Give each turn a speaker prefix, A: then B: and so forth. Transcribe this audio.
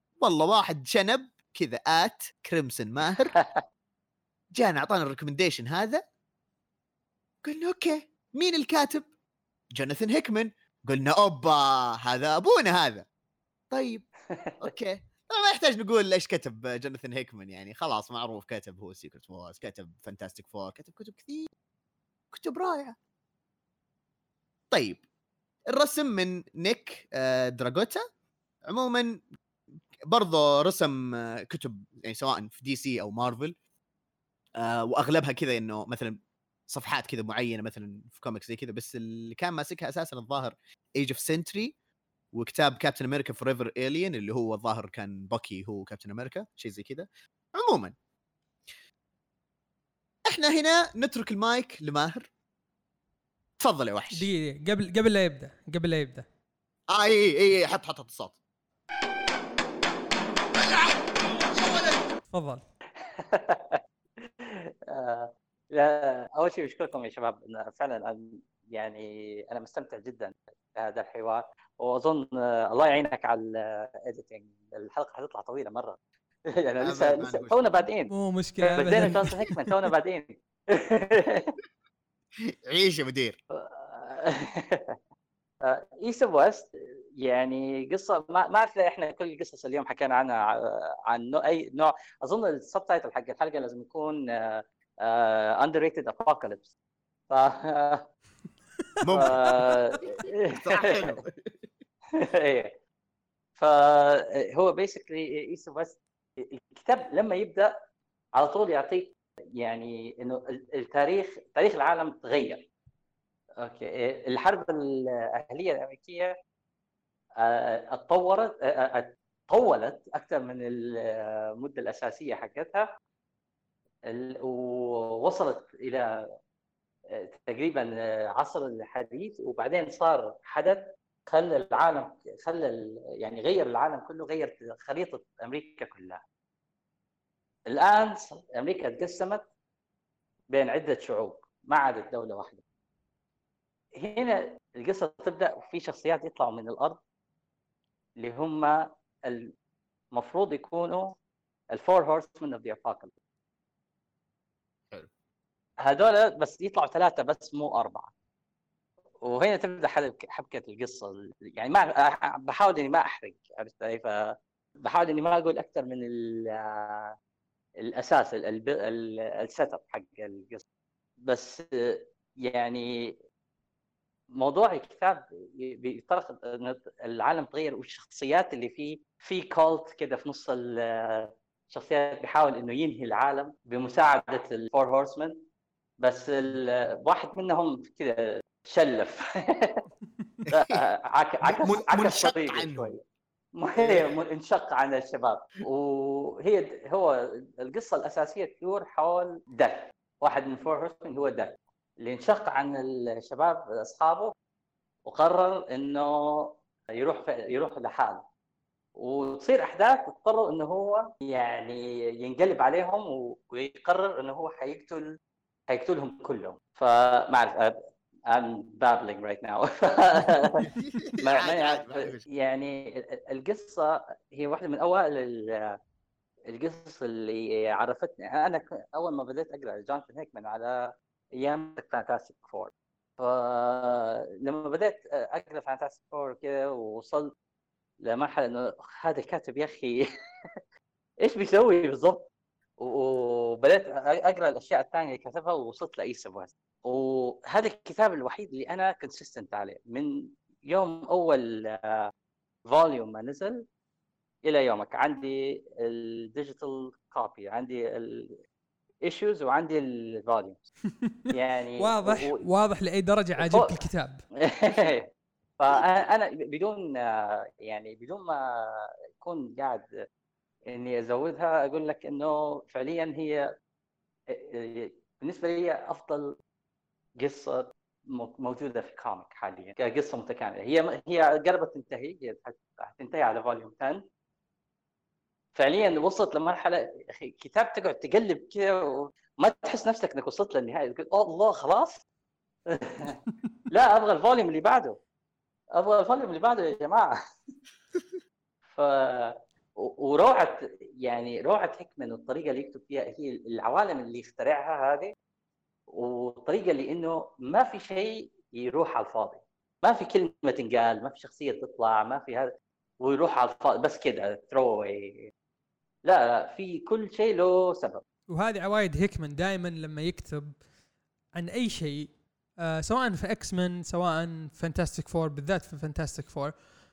A: والله واحد شنب كذا ات كريمسون ماهر. جانا أعطانا الريكومنديشن هذا. قلنا أوكي. مين الكاتب؟ جوناثان هيكمان. قلنا أوبا هذا أبونا هذا. طيب أوكي. ما يحتاج نقول إيش كتب جوناثان هيكمان يعني. خلاص معروف كتب هو سيكرت وورز كتب فانتاستيك فور كتب كتب كثير. كتب رائعة. طيب الرسم من نيك آه، دراغوتا. عموما برضه رسم آه، كتب يعني سواء في دي سي أو مارفل آه، وأغلبها كذا إنه مثلا صفحات كذا معينة مثلا في كوميكس زي كذا بس اللي كان ماسكها أساسا الظاهر ايج اوف سنتري وكتاب كابتن أمريكا فور ايفر الين اللي هو الظاهر كان باكي هو كابتن أمريكا شيء زي كذا. عموما إحنا هنا نترك المايك لماهر. تفضل يا وحش.
B: دقيقة قبل قبل لا يبدأ قبل لا يبدأ.
A: آه إي إي إي حط حط حط الصوت.
B: تفضل.
C: آه، لا أول شيء بشكركم يا شباب. فعلا يعني أنا مستمتع جدا بهذا الحوار وأظن الله يعينك على الايديتنج الحلقة حتطلع طويلة مرة. يعني لسه لسه تونا بادئين.
B: مو مشكلة
C: بدينا. جونسون هيكمان تونا بادئين.
A: عيش يا مدير.
C: ايست ويست يعني قصة ما ما اعرف إحنا كل القصص اليوم حكينا عنها عن نوع أي نوع. أظن السب تايتل حق الحلقة لازم يكون اندر ريتد ابوكاليبس ف
A: ممكن. صراحة حلو.
C: إيه. فهو بيسكلي ايست ويست الكتاب لما يبدأ على طول يعطيك يعني إنه ال- التاريخ تاريخ العالم تغير. أوكي. إيه، الحرب الأهلية الأمريكية آه، اتطورت آه، آه، طولت أكثر من المدة الأساسية حقتها. ووصلت إلى آه، تقريبا آه، عصر الحديث وبعدين صار حدث خلى العالم خلى يعني غير العالم كله غير خريطة أمريكا كلها الآن أمريكا تقسمت بين عدة شعوب ما عادت دولة واحدة هنا القصة تبدأ وفي شخصيات يطلعوا من الأرض اللي هم المفروض يكونوا الفور هورسمن أوف ذا. هذول بس يطلعوا ثلاثة بس مو أربعة. وهنا تبدأ حبكة القصة. يعني ما بحاول إني ما أحرق عرفت علي؟ فبحاول إني ما أقول أكثر من ال- الأساس السيت اب حق القصة. بس يعني موضوع الكتاب بيطرق العالم تغير والشخصيات اللي فيه في كولت كده في نص الشخصيات بيحاول إنه ينهي العالم بمساعدة الفور هورسمان بس واحد منهم كده شلف. عك- عكس عكس. شوي. هي من- انشق عن الشباب. وهي هو القصة الأساسية تدور حول دث واحد من فور هورسمان هو دث اللي انشق عن الشباب أصحابه وقرر إنه يروح يروح لحاله. وتصير أحداث تضطر إنه هو يعني ينقلب عليهم ويقرر إنه هو حيقتل حيقتلهم كلهم فما أعرف I'm babbling right now ما
A: مشكلة.
C: يعني القصة هي واحدة من أوائل ال- القصص اللي عرفتني أنا ك- أول ما بديت أقرأ جوناثان هيكمان على أيام فانتاستيك فور فلما بديت أقرأ فانتاستيك فور كذا ووصلت لمرحلة إنه هذا الكاتب يا أخي إيش بيسوي بالضبط؟ وبدأت أقرأ الأشياء الثانية اللي كتبها ووصلت اوف ويست وهذا الكتاب الوحيد اللي أنا كونسيستنت عليه. من يوم أول فوليوم ما نزل إلى يومك. عندي الديجيتال كوبي عندي الايشوز وعندي الفوليومز يعني
B: واضح
C: و-
B: واضح لأي درجة عاجبك الكتاب.
C: فانا بدون يعني بدون ما أكون قاعد إني أزودها أقول لك إنه فعليا هي بالنسبة لي أفضل قصة موجودة في كوميك حاليا كقصة متكاملة. هي هي قربت تنتهي هي حتنتهي على فوليوم 10 فعليا وصلت لمرحلة أخي كتاب تقعد تقلب كذا وما تحس نفسك إنك وصلت للنهاية. تقول "أوه الله خلاص؟ لا أبغى الفوليوم اللي بعده. أبغى الفوليوم اللي بعده يا جماعة. ف وروعة يعني روعة هيكمان والطريقة اللي يكتب فيها هي العوالم اللي اخترعها هذه والطريقة اللي إنه ما في شيء يروح على الفاضي. ما في كلمة تنقال ما في شخصية تطلع ما في هذا ويروح على الفاضي بس كذا ثرو لا لا في كل شيء له سبب.
B: وهذه عوايد هيكمان دائما لما يكتب عن أي شيء آه سواء في إكس مان سواء فانتاستيك فور بالذات في فانتاستيك فور